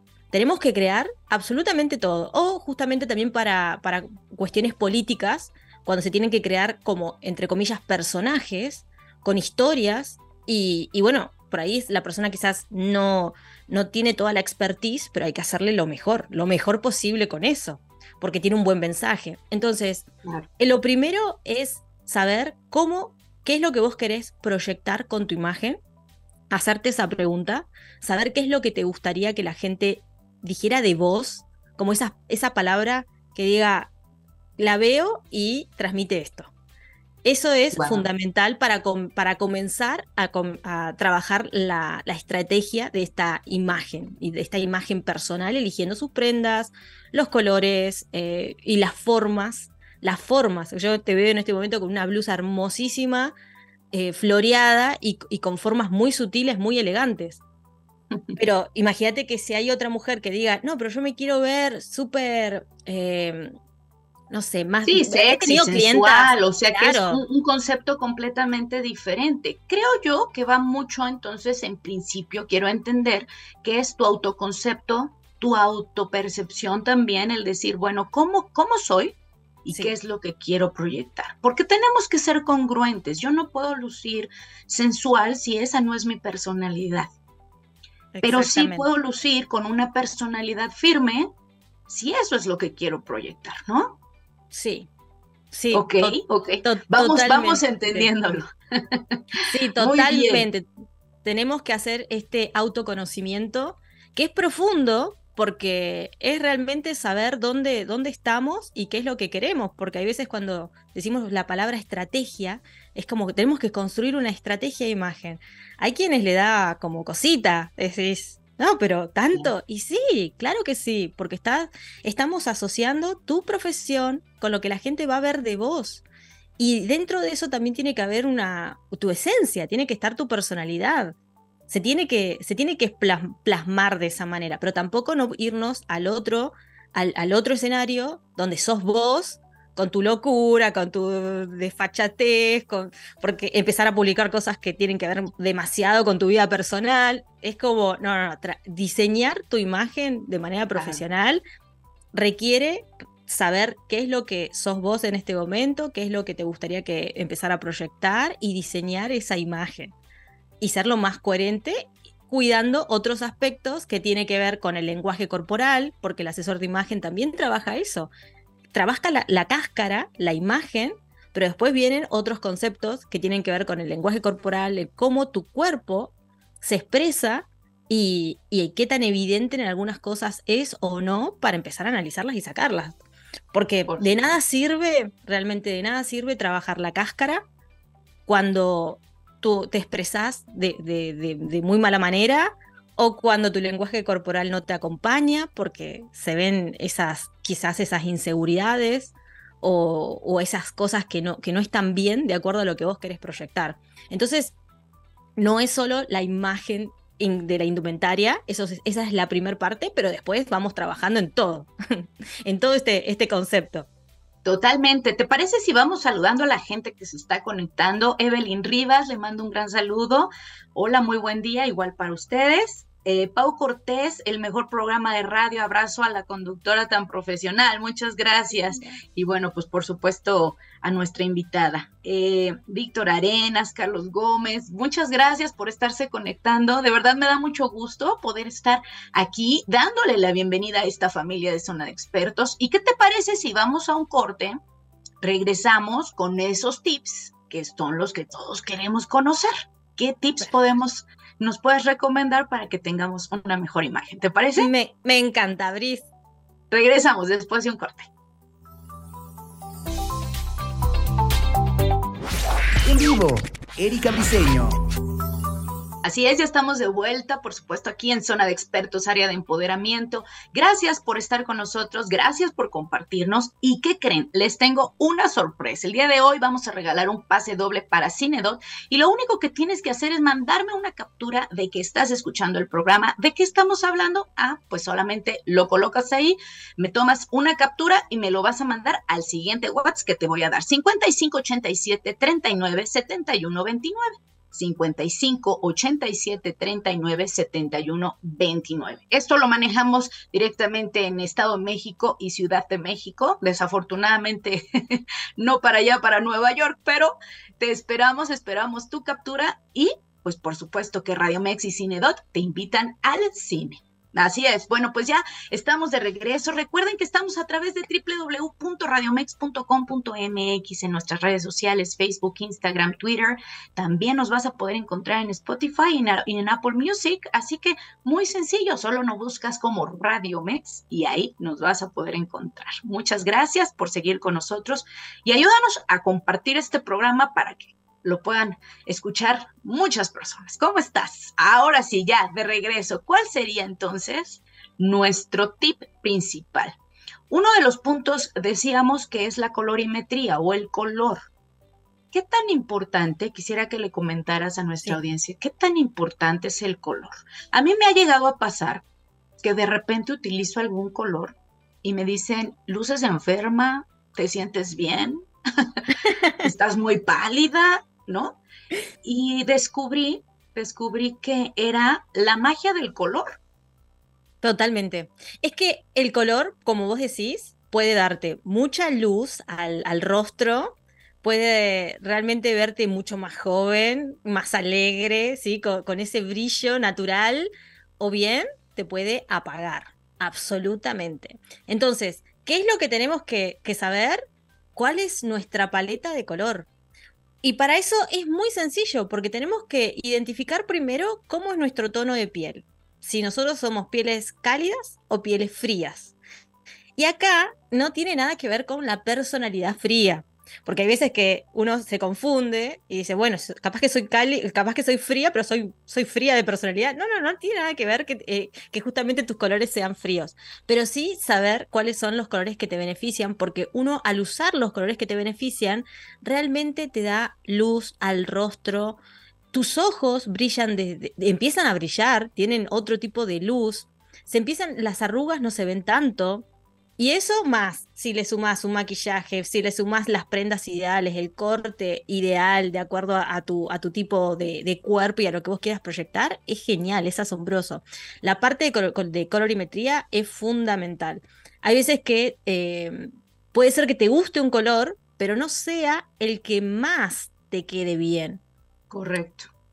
tenemos que crear absolutamente todo. O justamente también para, para cuestiones políticas, cuando se tienen que crear como, entre comillas, personajes con historias. Y, bueno, por ahí la persona quizás no, no tiene toda la expertise, pero hay que hacerle lo mejor, lo mejor posible con eso, porque tiene un buen mensaje. Entonces, eh, lo primero es saber cómo, qué es lo que vos querés proyectar con tu imagen, hacerte esa pregunta, saber qué es lo que te gustaría que la gente dijera de voz, como esa, esa palabra que diga, la veo y transmite esto. Eso es fundamental para, para comenzar a, trabajar la, estrategia de esta imagen y de esta imagen personal, eligiendo sus prendas, los colores eh, y las formas. Las formas. Yo te veo en este momento con una blusa hermosísima, eh, floreada y, con formas muy sutiles, muy elegantes. Pero imagínate que si hay otra mujer que diga, no, pero yo me quiero ver súper, em, no sé, más sí, sexy, sensual, o sea que es un, concepto completamente diferente. Creo yo que va mucho entonces, en principio, quiero entender que es tu autoconcepto, tu autopercepción también, el decir, bueno, ¿cómo, cómo soy? y qué es lo que quiero proyectar. Porque tenemos que ser congruentes. Yo no puedo lucir sensual si esa no es mi personalidad pero sí puedo lucir con una personalidad firme si eso es lo que quiero proyectar, ¿no? Sí. Sí. Ok, ok. Vamos, vamos entendiéndolo. Sí, totalmente. Tenemos que hacer este autoconocimiento que es profundo, porque es realmente saber dónde, dónde estamos y qué es lo que queremos, porque hay veces cuando decimos la palabra estrategia, es como que tenemos que construir una estrategia de imagen. Hay quienes le da como cosita, decís, no, pero tanto, y sí, claro que sí, porque está, estamos asociando tu profesión con lo que la gente va a ver de vos. Y dentro de eso también tiene que haber una, tu esencia, tiene que estar tu personalidad se tiene que, se tiene que plasmar de esa manera, pero tampoco no irnos al otro, al, otro escenario donde sos vos con tu locura, con tu desfachatez, con, porque empezar a publicar cosas que tienen que ver demasiado con tu vida personal, es como, no, no, no diseñar tu imagen de manera profesional requiere saber qué es lo que sos vos en este momento, qué es lo que te gustaría que empezar a proyectar y diseñar esa imagen y ser lo más coherente cuidando otros aspectos que tiene que ver con el lenguaje corporal, porque el asesor de imagen también trabaja eso. Trabaja la, cáscara, la imagen, pero después vienen otros conceptos que tienen que ver con el lenguaje corporal, cómo tu cuerpo se expresa y, y, qué tan evidente en algunas cosas es o no para empezar a analizarlas y sacarlas. Porque de nada sirve, realmente de nada sirve trabajar la cáscara cuando tú te expresas de, muy mala manera o cuando tu lenguaje corporal no te acompaña porque se ven esas, quizás esas inseguridades o, esas cosas que no, que no están bien de acuerdo a lo que vos querés proyectar. Entonces, no es solo la imagen de la indumentaria, eso, esa es la primera parte, pero después vamos trabajando en todo, en todo este, este concepto. Totalmente. ¿Te parece si vamos saludando a la gente que se está conectando? Evelyn Rivas, le mando un gran saludo. Hola, muy buen día, igual para ustedes. Eh, Pau Cortés, el mejor programa de radio. Abrazo a la conductora tan profesional. Muchas gracias. Y bueno, pues por supuesto a nuestra invitada, eh, Víctor Arenas, Carlos Gómez. Muchas gracias por estarse conectando. De verdad me da mucho gusto poder estar aquí dándole la bienvenida a esta familia de Zona de Expertos. ¿Y qué te parece si vamos a un corte? Regresamos con esos tips que son los que todos queremos conocer. ¿Qué tips podemos nos puedes recomendar para que tengamos una mejor imagen. ¿Te parece? Me, me encanta, Bris. Regresamos después de un corte. En vivo, Erika Briseño. Así es, ya estamos de vuelta, por supuesto, aquí en Zona de Expertos, área de empoderamiento. Gracias por estar con nosotros, gracias por compartirnos. ¿Y qué creen? Les tengo una sorpresa. El día de hoy vamos a regalar un pase doble para Cinedot y lo único que tienes que hacer es mandarme una captura de que estás escuchando el programa. ¿De qué estamos hablando? Ah, pues solamente lo colocas ahí, me tomas una captura y me lo vas a mandar al siguiente WhatsApp que te voy a dar: 5587 39 71 29. 55 87 39 71 29. Esto lo manejamos directamente en Estado de México y Ciudad de México. Desafortunadamente no para allá, para Nueva York, pero te esperamos, esperamos tu captura y pues por supuesto que Radio Mex y Cinedot te invitan al cine. Así es. Bueno, pues ya estamos de regreso. Recuerden que estamos a través de www.radiomex.com.mx en nuestras redes sociales, Facebook, Instagram, Twitter. También nos vas a poder encontrar en Spotify y en, Apple Music. Así que muy sencillo, solo nos buscas como Radio Mex y ahí nos vas a poder encontrar. Muchas gracias por seguir con nosotros y ayúdanos a compartir este programa para que lo puedan escuchar muchas personas. ¿Cómo estás? Ahora sí, ya, de regreso. ¿Cuál sería entonces nuestro tip principal? Uno de los puntos decíamos que es la colorimetría o el color. ¿Qué tan importante, quisiera que le comentaras a nuestra audiencia, qué tan importante es el color? A mí me ha llegado a pasar que de repente utilizo algún color y me dicen, luces enferma, te sientes bien, estás muy pálida, ¿no? Y descubrí, descubrí que era la magia del color. Totalmente. Es que el color, como vos decís, puede darte mucha luz al, rostro, puede realmente verte mucho más joven, más alegre, ¿sí? Con, ese brillo natural, o bien te puede apagar, absolutamente. Entonces, ¿qué es lo que tenemos que, que saber? ¿Cuál es nuestra paleta de color? Y para eso es muy sencillo, porque tenemos que identificar primero cómo es nuestro tono de piel. Si nosotros somos pieles cálidas o pieles frías. Y acá no tiene nada que ver con la personalidad fría. Porque hay veces que uno se confunde y dice, bueno, capaz que soy cali, capaz que soy fría, pero soy, soy fría de personalidad. No, no, no tiene nada que ver eh, que justamente tus colores sean fríos. Pero sí saber cuáles son los colores que te benefician, porque uno al usar los colores que te benefician, realmente te da luz al rostro. Tus ojos brillan, empiezan a brillar, tienen otro tipo de luz. Se empiezan, las arrugas no se ven tanto, y eso más, si le sumas un maquillaje, si le sumas las prendas ideales, el corte ideal de acuerdo a, tu, a tu, tipo de, cuerpo y a lo que vos quieras proyectar, es genial, es asombroso. La parte de, colorimetría es fundamental. Hay veces que eh, puede ser que te guste un color, pero no sea el que más te quede bien. Correcto.